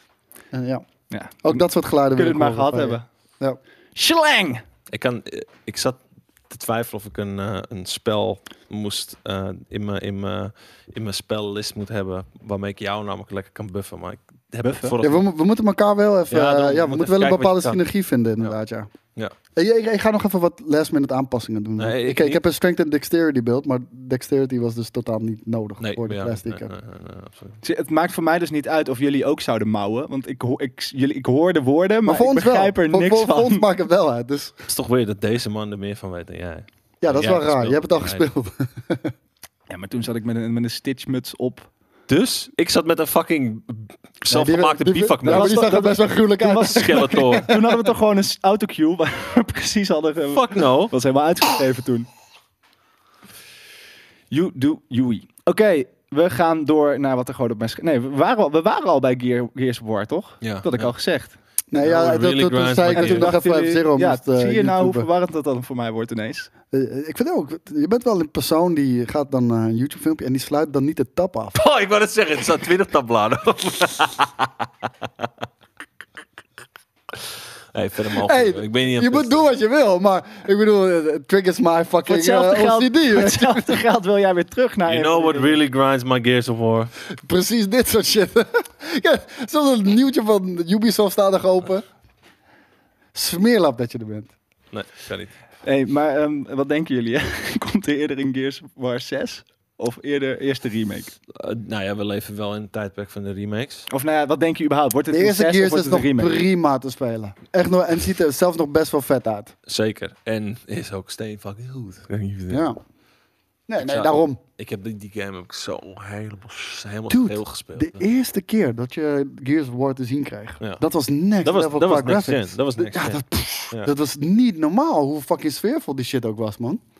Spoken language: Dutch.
En ja, Ja. ook Oh, dat soort geluiden Kunnen we het maar wil ik gehad horen Oh, hebben. van je. Ja. Slang! Ik, kan, eh, ik zat te twijfelen of ik een, eh, een spel moest eh, in mijn in mijn- in mijn spellist moet hebben waarmee ik jou namelijk lekker kan buffen. Maar ik hebben we Buffen. vorige Ja, we, mo- we moeten elkaar wel even. Ja, eh, Ja, dan we moet moeten even wel een kijken wat bepaalde je kan. synergie vinden, inderdaad. Ja. Ja. Eh, Ik, ik ga nog even wat last minute aanpassingen doen. Nee, ik ik, ik, niet. heb een strength en dexterity build, maar dexterity was dus totaal niet nodig Nee, voor de ja, plastic. nee, nee, nee, nee, absoluut. Zie, Het maakt voor mij dus niet uit of jullie ook zouden mouwen. Want ik, ho- ik, jullie, ik hoor de woorden, maar, Maar voor ik ons wel. begrijp er Voor- niks voor, van. voor ons maakt het wel uit. Dus Het is toch weer dat deze man er meer van weet dan jij. ja, dat is Ja, wel raar. gespeeld. Je hebt het al Ja, gespeeld. Ja, maar toen zat ik met een, met een stitchmuts op. Dus ik zat met een fucking zelfgemaakte die- die- Ja, maar bivakmuts. die zag er best wel gruwelijk Toen, uit. was, Skeletor. toen hadden we toch gewoon een s- autocue waar we precies hadden... ge- Fuck no. was helemaal uitgegeven toen. You do Yui. Oké, we gaan door naar wat er gewoon op mijn... scherm- Nee, we waren al, we waren al bij Gear, Gears of War, toch? Ja, dat had ik ja. al gezegd. Nee, Nou ja, Oh, dat- really dat- toen grind zei ik my dat toen gear. nog even jullie- zero ja, moest eh, Zie je nou hoe YouTuben. verwarrend dat dan voor mij wordt ineens? Eh, Ik vind ook, je bent wel een persoon die gaat dan eh, een YouTube filmpje en die sluit dan niet de tap af. Oh, ik wou het zeggen. Er staan 20 tabbladen op. hey, verder mogen Hey, we. Ik ben niet aan Je het moet doen wat je wil, maar ik bedoel, eh, it triggers my Voor fucking hetzelfde, eh, geld, OCD. voor weet je. hetzelfde geld wil jij weer terug naar... You je- know what really grinds my gears of war? Precies dit soort shit. ja, zoals een nieuwtje van Ubisoft staat nog open. Smeerlap dat je er bent. Nee, kan niet. Hey, maar ehm, wat denken jullie? Hè? Komt er eerder een Gears of War 6? Of eerder eerst de remake? Eh, nou ja, we leven wel in het tijdperk van de remakes. Of nou ja, wat denk je überhaupt? Wordt het De eerste een 6 of Gears wordt is het een nog remake? prima te spelen. Echt nog, en ziet er zelfs nog best wel vet uit. Zeker. En is ook steen fucking goed. Ik weet niet of je- Ja. Nee, Ik nee, zou- daarom. Ik heb die, die game heb ik zo helemaal, helemaal Dude, veel gespeeld. De eerste keer dat je Gears of War te zien kreeg, Ja. dat was next Dat was, level dat was qua next gen. graphics. Dat was next ja, gen. dat, pff, Ja. dat was niet normaal hoe fucking sfeervol die shit ook was, man.